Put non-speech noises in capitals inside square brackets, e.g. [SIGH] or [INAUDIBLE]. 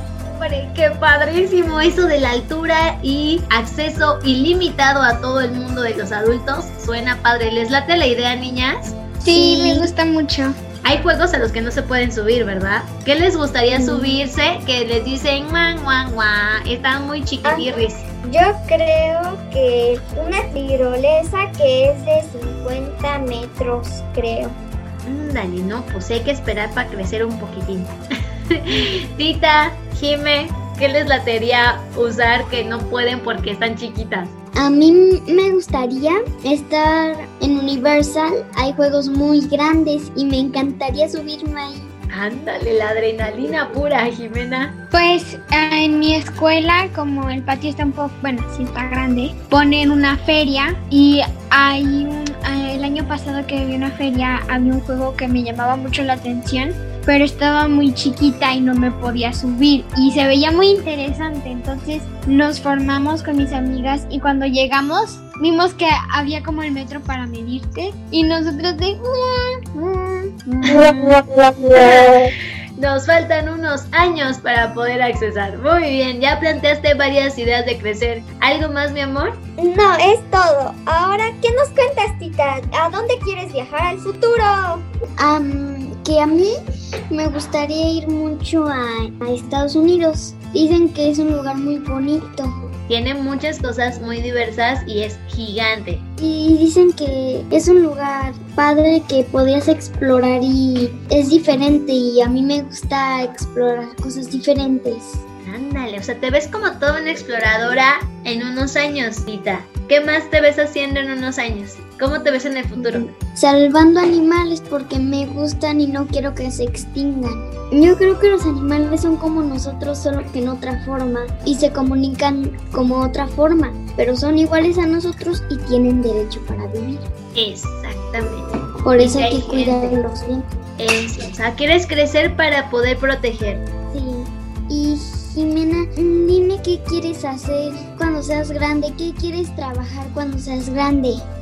qué padrísimo eso de la altura y acceso ilimitado a todo el mundo de los adultos. Suena padre. ¿Les late la idea, niñas? Sí, me gusta mucho. Hay juegos a los que no se pueden subir, ¿verdad? ¿Qué les gustaría subirse? Que les dicen, guan, guan, guan. Están muy chiquitirris. Ah, yo creo que una tirolesa que es de 50 metros, creo. Dale, no, pues hay que esperar para crecer un poquitín. [LAUGHS] Tita, Jime, ¿qué les latería usar que no pueden porque están chiquitas? A mí me gustaría estar en Universal. Hay juegos muy grandes y me encantaría subirme ahí. Ándale, la adrenalina pura, Jimena. Pues en mi escuela, como el patio está un poco, bueno, sí está grande, ponen una feria y hay un, eh, el año pasado que había una feria, había un juego que me llamaba mucho la atención pero estaba muy chiquita y no me podía subir y se veía muy interesante. Entonces nos formamos con mis amigas y cuando llegamos vimos que había como el metro para medirte y nosotros de... [LAUGHS] Nos faltan unos años para poder accesar. Muy bien, ya planteaste varias ideas de crecer. ¿Algo más, mi amor? No, es todo. Ahora, ¿qué nos cuentas, Tita? ¿A dónde quieres viajar al futuro? Que a mí me gustaría ir mucho a, a Estados Unidos. Dicen que es un lugar muy bonito. Tiene muchas cosas muy diversas y es gigante. Y dicen que es un lugar padre que podrías explorar y es diferente y a mí me gusta explorar cosas diferentes. Ándale, o sea, te ves como toda una exploradora en unos años, Tita. ¿Qué más te ves haciendo en unos años? ¿Cómo te ves en el futuro? Salvando animales porque me gustan y no quiero que se extingan. Yo creo que los animales son como nosotros, solo que en otra forma, y se comunican como otra forma, pero son iguales a nosotros y tienen derecho para vivir. Exactamente. Por eso hay que cuidarlos bien. Eso, o sea, quieres crecer para poder proteger. Sí. Y Jimena, dime qué quieres hacer cuando seas grande, qué quieres trabajar cuando seas grande.